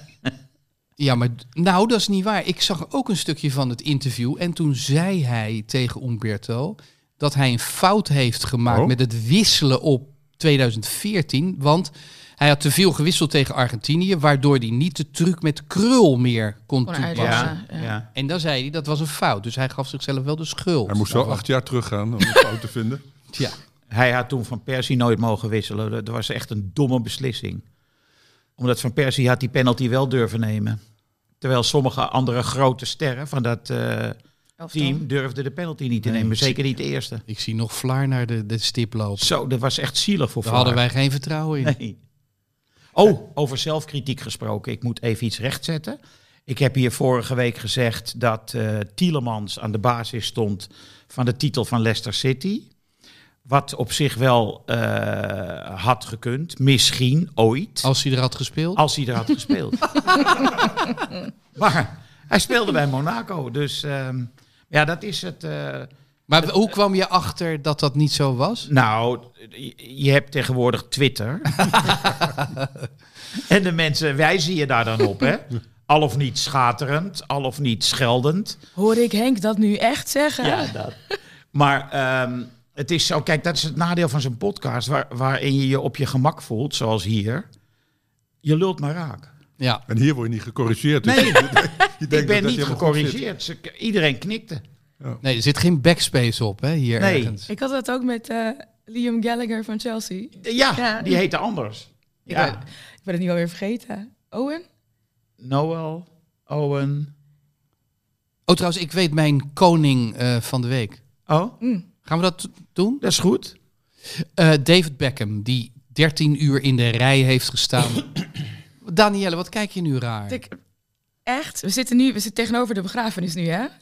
Ja, maar d- nou, dat is niet waar. Ik zag ook een stukje van het interview. En toen zei hij tegen Umberto dat hij een fout heeft gemaakt Oh. met het wisselen op 2014. Want hij had te veel gewisseld tegen Argentinië, waardoor hij niet de truc met krul meer kon Kon toepassen. uitleggen. Ja, Ja, ja. ja. En dan zei hij dat was een fout. Dus hij gaf zichzelf wel de schuld. Nou, Hij moest wel acht jaar teruggaan om het fout te vinden. Ja. Hij had toen Van Persie nooit mogen wisselen. Dat was echt een domme beslissing. Omdat Van Persie had die penalty wel durven nemen. Terwijl sommige andere grote sterren van dat eh, Elftal. team durfden de penalty niet te Nee, nemen. ik zie- Zeker niet de eerste. Ik zie nog Vlaar naar de, de stip lopen. Zo, dat was echt zielig voor Daar Vlaar. hadden wij geen vertrouwen in. Nee. Oh, over zelfkritiek gesproken. Ik moet even iets rechtzetten. Ik heb hier vorige week gezegd dat eh Tielemans aan de basis stond van de titel van Leicester City. Wat op zich wel eh, had gekund, misschien ooit, Als hij er had gespeeld. als hij er had gespeeld. maar hij speelde bij Monaco, dus ehm, ja, dat is het. eh, Maar w- hoe kwam je achter dat dat niet zo was? Nou, je- je hebt tegenwoordig Twitter. en de mensen wijzen je daar dan op, hè? Al of niet schaterend, al of niet scheldend. Hoor ik Henk dat nu echt zeggen? Ja, dat. Maar ehm, het is zo, kijk, dat is het nadeel van zo'n podcast... Waar, waarin je je op je gemak voelt, zoals hier. Je lult maar raak. Ja. En hier word je niet gecorrigeerd. Dus Nee. je denkt Ik dat dat ben niet helemaal goed zit. gecorrigeerd. Ze- Iedereen knikte. Nee, er zit geen backspace op hè, hier Nee. ergens. Ik had dat ook met eh, Liam Gallagher van Chelsea. Ja, Ja. die heette anders. Ik, Ja. ben, ik ben het nu alweer vergeten. Owen? Noel, Owen... Oh, trouwens, ik weet mijn koning eh, van de week. Oh, Gaan we dat doen? dat is goed. Eh, David Beckham, die 13 uur in de rij heeft gestaan. Danielle, wat kijk je nu raar? Ik- Echt? We zitten nu, we zitten tegenover de begrafenis nu, hè?